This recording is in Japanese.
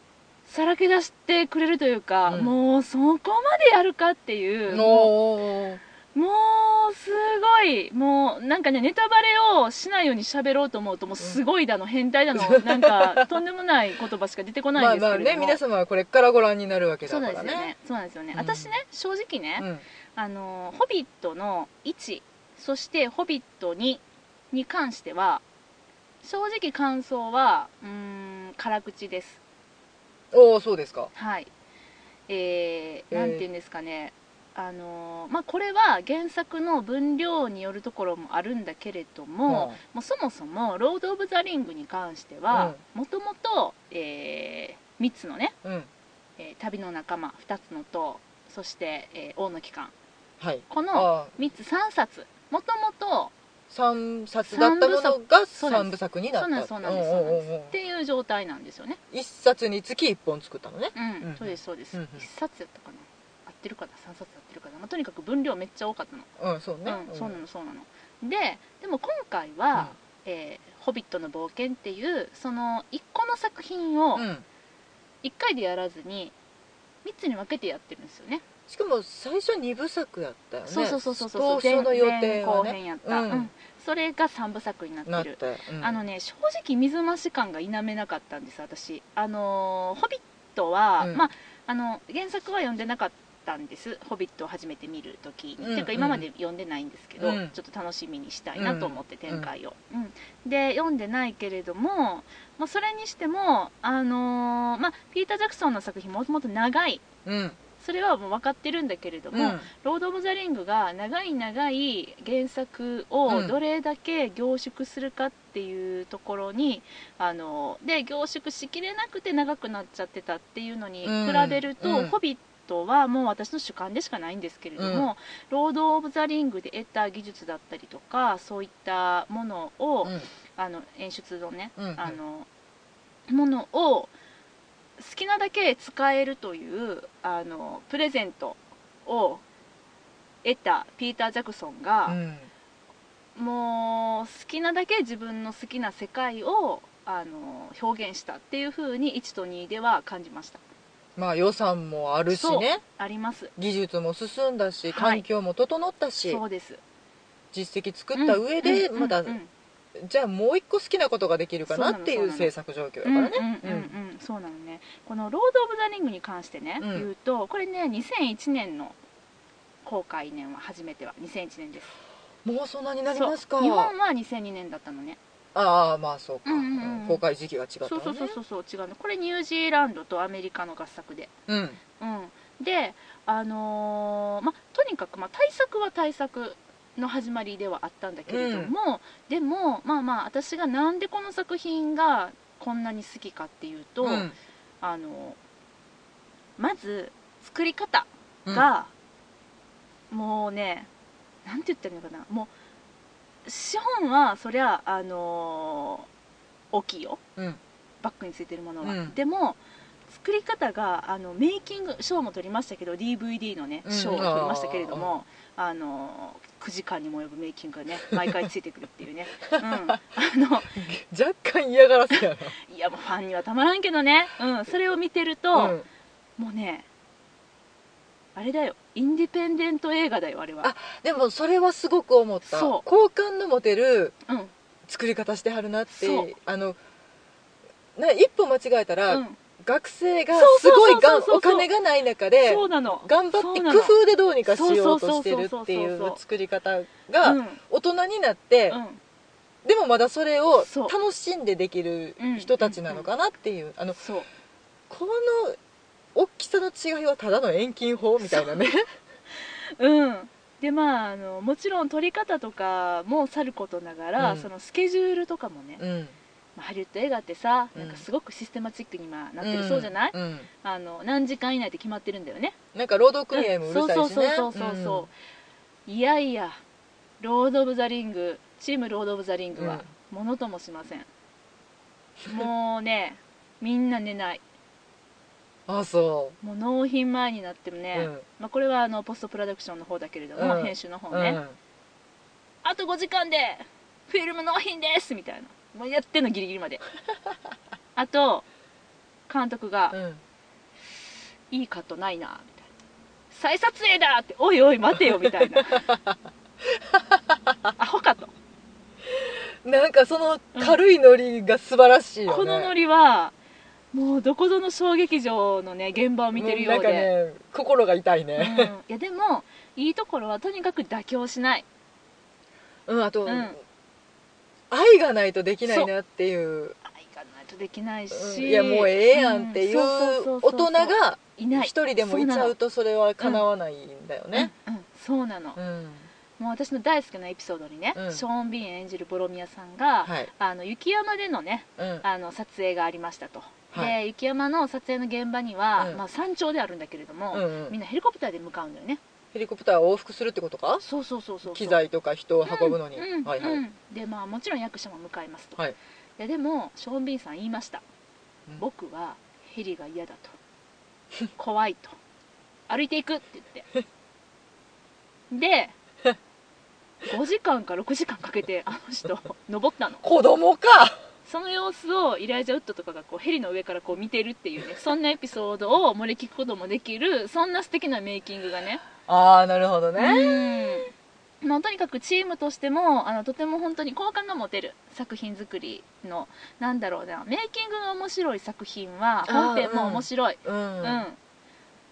うさらけ出してくれるというか、うんもうそこまでやるかっていうもおーうもうすごいもうなんかねネタバレをしないように喋ろうと思うともうすごいだの変態だの、なんかとんでもない言葉しか出てこまなあいですまけあれどねも、皆様はこれからご覧になるわけそだうかなんでらすよねねそうなんですよね、うん私ね正直ね、うんあの「ホビット」の1そして「ホビット2」に関しては正直感想はうーん辛口ですおおそうですかはいえー、えーなんて言うんですかねあのまあこれは原作の分量によるところもあるんだけれども、もうそもそも「ロード・オブ・ザ・リング」に関してはもともと3つのね、うんうんえー旅の仲間2つの塔そして、えー王の機関はいこのああ3つ3冊もともと3冊だったものが三部作そうなんです3部作になったそうなんですそうなんですっていう状態なんですよね1冊につき1本作ったのねうん、うんそうですそうです、うんうん1冊やったかな合ってるかな3冊合ってるかな、まあ、とにかく分量めっちゃ多かったの、うんそうねうん、そうなのそうなのででも今回は「えーホビットの冒険」っていうその1個の作品をうんうん1回でやらずに3つに分けてやってるんですよねしかも最初2部作やったよねそうそうそうそうそう当初の予前定後は編ねやった、うんうんそれが3部作になってなっるたようんあのね正直水増し感が否めなかったんです私あのーホビット」は、うんまあ、あの原作は読んでなかったんです「ホビット」を初めて見るときに、うんっていうかうん今まで読んでないんですけど、うんちょっと楽しみにしたいなと思って展開を、うんで読んでないけれども、まあ、それにしても、あのーまあ、ピーター・ジャクソンの作品もともと長いうんそれはもう分かってるんだけれども、うんロード・オブ・ザ・リングが長い長い原作をうんどれだけ凝縮するかっていうところに、あので凝縮しきれなくて長くなっちゃってたっていうのに比うんべると「うんホビット」はもう私の主観でしかないんですけれども、ロード・オブ・ザ・リングで得た技術だったりとかそういったものを、うんあの演出のね、うんうんあのものを好きなだけ使えるというあのプレゼントを得たピーター・ジャクソンうが、んもう好きなだけ自分の好きな世界をあの表現したっていう風に1と2では感じましたまあ予算もあるしねあります技術も進んだしはい環境も整ったしそうです実績作った上でうんまだうんうんじゃあもう一個好きなことができるかなっていそうなうの制作状況だうかんうんうらんねうんそうなのねこの「ロード・オブ・ザ・リング」に関してね、うん言うとこれね2001年の公開年は初めては2001年ですもうそんなになりますかそう日本は2002年だったのねああまあそうか、うんうんうん公開時期が違ったそうそうそううそうそう違うのこれニュージーランドとアメリカの合作でうんうんであのーまとにかくまあ対策は対策の始まりではあったんだけれども、でもまあまあ私がなんでこの作品がこんなに好きかっていうと、うんあのまず作り方が、もうねなんて言ったらいいのかなもう資本はそりゃあのー大きいようんバッグについてるものは、うんでも作り方があのメイキング賞も取りましたけど DVD のねうん賞を取りましたけれども、あのー9時間にも及ぶメイキングが ね毎回ついてくるっていうね、うん、あの 若干嫌がらせやいやもうファンにはたまらんけどね、うん、それを見てると、な、うんもうねあれだよインディペンデント映画だよあれはあでもそれはすごく思ったそう好感の持てるうん作り方してはるなっそうてあのな一歩間違えたら、うん学生がそうすそうごそういがんそうそうそうお金がない中でそうなの頑張そってう工なの夫でどうにかしようとしてるそうそうそうそうそうっていそううそう作り方うがん大人になってうんでもまだそれをそう楽しんでできる人たちなのかなっていうあのそうこの大きさの違いはただの遠近法みたいな ねうんでまああのもちろん撮り方とかもさることながら、うんそのスケジュールとかもね、うんまあ、ハリウッド映画ってさうんなんかすごくシステマチックにまあなってるそうじゃない、うんうんあの何時間以内って決まってるんだよねなんか労働組合もうるさいしねうんそうそうそうそうそう、いやいやロード・オブ・ザ・リングチームロード・オブ・ザ・リングはものともしません、もうねみんな寝ないうんあそもう納品前になってもう、ね、まあ、これはあのポストプロダクションの方だけれども、うん編集の方うんね、あと5時間でフィルム納品ですみたいなもうやってんのギリギリま であと監督がう、んいいカットないなみたいな再撮影だっておいおい待てよみたい なアホかとなんかその軽いノリが素晴らしいよね、このノリはもうどこぞの小劇場のね現場を見てるようで、なんかね心が痛いね、うん、いやでもいいところはとにかく妥協しないうんあと、うん愛がないとできないなっていう愛がないとできないし、うんいやもうええやんっていうんそうそう大そう人そうがいない一人でもいちゃうとそれは叶わないんだよねうん、うんそうなの、うん、もう私の大好きなエピソードにね、うんショーン・ビーン演じるボロミアさんが、はい、あの雪山でのねうん、あの撮影がありましたと、はで雪山の撮影の現場には、うんまあ、山頂であるんだけれども、うんうんみんなヘリコプターで向かうんだよねヘリコプターを往復するってことかそうそうそうそう機材とか人を運ぶのに、うんはいはい、うんでまあもちろん役者も向かいますと、はいやでもショーン・ビーンさん言いました、うん僕はヘリが嫌だと 怖いと歩いていくって 言ってで5時間か6時間かけてあの人登ったの子供かその様子をイライジャ・ウッドとかがこうヘリの上からこう見てるっていうねそんなエピソードを漏れ聞くこともできるそんな素敵なメイキングがねああなるほどね、うんまあ、とにかくチームとしてもあのとても本当に好感が持てる作品作りのなんだろうなメイキングが面白い作品はあー本編も面白い、うんうん